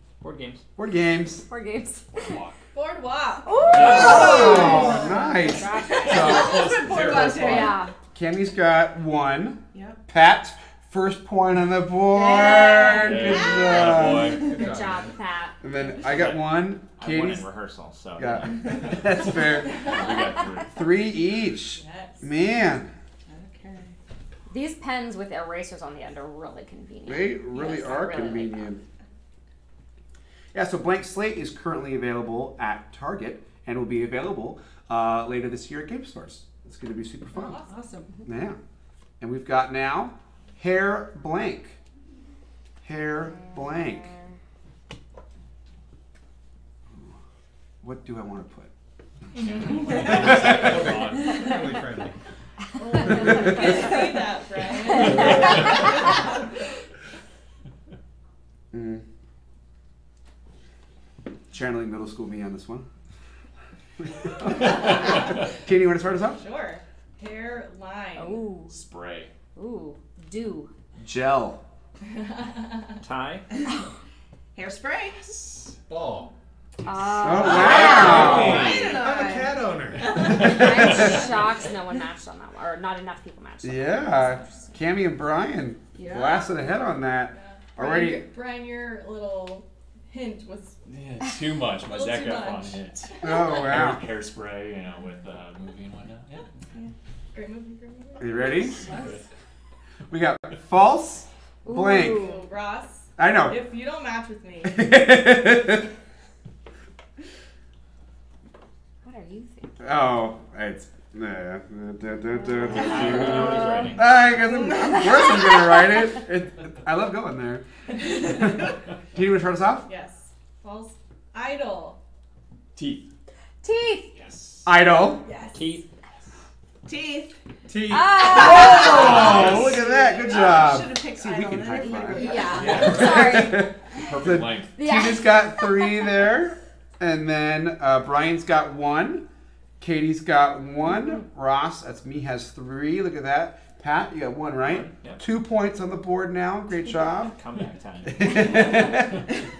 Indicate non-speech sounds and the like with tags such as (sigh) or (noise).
Board games. Board games. Board games. Board walk. Boardwalk. Oh, nice. So, Put boardwalk. Yeah. Kami's got one. Yep. Pat, first point on the board. Yeah. Good Yeah. job. Boy. Good job, Pat. And then I got one. I won Katie's in rehearsal, so got. (laughs) That's fair. we got three. Three each. Yes. Man, Okay. These pens with erasers on the end are really convenient. they really Yes, are really like convenient. Yeah, so Blank Slate is currently available at Target and will be available uh, later this year at Game Stores. It's going to be super fun. Awesome. Yeah. And we've got now Hair Blank. Hair Blank. What do I want to put? Family friendly. Good to see that, Brian. Mm. Channeling middle school me on this one. (laughs) Katie, you want to start us off? Sure. Hairline. Ooh, Spray. ooh, do. Gel. (laughs) Tie. Hairspray. Ball. Oh, Oh, wow. Brian I'm a cat owner. (laughs) I'm shocked no one matched on that one, or not enough people matched. On that Yeah. Kami and Brian Yeah. blasted ahead on that. Already. Brian, Brian, your little hint was Yeah, too much. My (laughs) Little Zac too Efron much. hit. (laughs) Oh, Hair, wow. hairspray, you know, with uh, movie and whatnot. Yeah. great movie, great movie. Are you ready? We got false one. blank. Ooh. Ooh, Ross, I know. if you don't match with me, (laughs) What are you thinking? oh, it's. Da, (laughs) I already know what he's writing. I guess I'm, of course I'm gonna write it. it. I love going there. (laughs) Can you want to start us off? yes. False idol. Teeth. Teeth. Yes. Idol. Yes. Keith. Teeth. Teeth. Ah! Oh, look at that. Good job. Should have picked See, we idol. can high five. been- Yeah. Sorry. Perfect length. Yeah. Tina's got three there. (laughs) And then uh, Brian's got one. Katie's got one. Ross, that's me, has three. Look at that. Pat, you got one, right? One, yep. Two points on the board now. Great (laughs) job. Comeback time. (laughs)